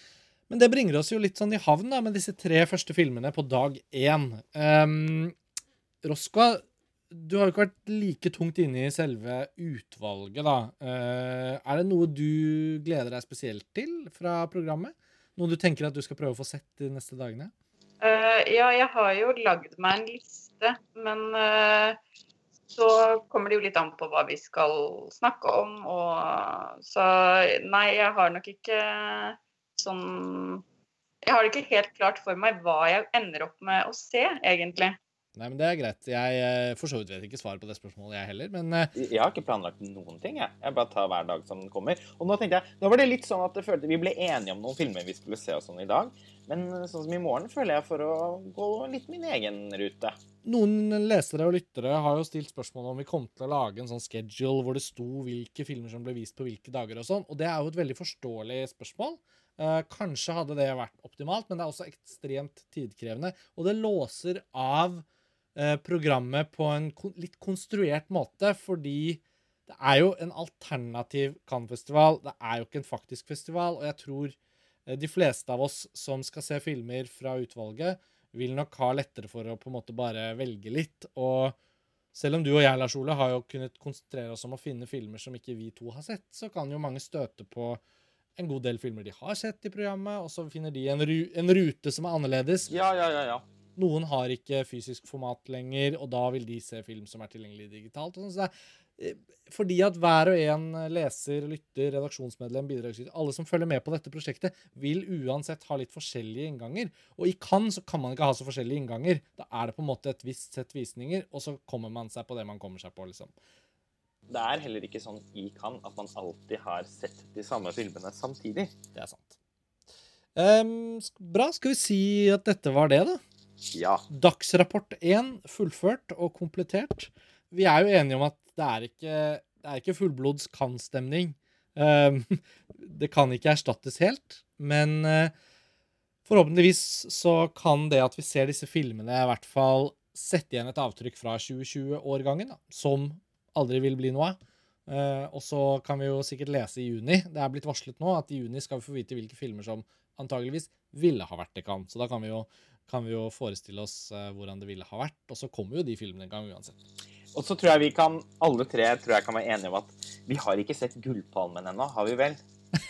Men det bringer oss jo litt sånn i havn da, med disse tre første filmene på dag én. Um, Roska, du har jo ikke vært like tungt inne i selve utvalget, da. Uh, er det noe du gleder deg spesielt til fra programmet? Noe du tenker at du skal prøve å få sett de neste dagene? Uh, ja, jeg har jo lagd meg en liste, men uh, så kommer det jo litt an på hva vi skal snakke om. Og, så nei, jeg har nok ikke sånn Jeg har det ikke helt klart for meg hva jeg ender opp med å se, egentlig. Nei, men Det er greit. Jeg eh, for så vidt vet ikke svaret på det spørsmålet, jeg heller. Men eh, Jeg har ikke planlagt noen ting. Jeg, jeg bare tar hver dag som den kommer. Og nå tenkte jeg, nå var det litt sånn at jeg følte vi ble enige om noen filmer vi skulle se og sånn i dag. Men sånn som i morgen føler jeg for å gå litt min egen rute. noen lesere og lyttere har jo stilt spørsmål om vi kom til å lage en sånn schedule hvor det sto hvilke filmer som ble vist på hvilke dager og sånn. Og det er jo et veldig forståelig spørsmål. Eh, kanskje hadde det vært optimalt, men det er også ekstremt tidkrevende. Og det låser av eh, programmet på en litt konstruert måte, fordi det er jo en alternativ Cannes-festival. Det er jo ikke en faktisk festival, og jeg tror eh, de fleste av oss som skal se filmer fra utvalget, vil nok ha lettere for å på en måte bare velge litt. Og selv om du og jeg, Lars Ole, har jo kunnet konsentrere oss om å finne filmer som ikke vi to har sett, så kan jo mange støte på en god del filmer de har sett i programmet, og så finner de en, ru en rute som er annerledes. Ja, ja, ja, ja. Noen har ikke fysisk format lenger, og da vil de se film som er tilgjengelig digitalt. Og sånn. så eh, fordi at hver og en leser, lytter, redaksjonsmedlem, bidragsyter, alle som følger med på dette prosjektet, vil uansett ha litt forskjellige innganger. Og i Cannes så kan man ikke ha så forskjellige innganger. Da er det på en måte et visst sett visninger, og så kommer man seg på det man kommer seg på, liksom. Det er heller ikke sånn i Cannes at man alltid har sett de samme filmene samtidig. Det er sant. Um, bra. Skal vi si at dette var det, da? Ja. Dagsrapport 1 fullført og komplettert. Vi er jo enige om at det er ikke, det er ikke fullblods Cannes-stemning. Um, det kan ikke erstattes helt, men uh, forhåpentligvis så kan det at vi ser disse filmene, i hvert fall sette igjen et avtrykk fra 2020-årgangen, da, som aldri vil bli noe av. Eh, og så kan vi jo sikkert lese i juni. Det er blitt varslet nå at i juni skal vi få vite hvilke filmer som antageligvis ville ha vært i Cannes. Så da kan vi jo, kan vi jo forestille oss eh, hvordan det ville ha vært. Og så kommer jo de filmene en gang uansett. Og så tror jeg vi kan, alle tre tror jeg kan være enige om at vi har ikke sett Gullpalmen ennå, har vi vel?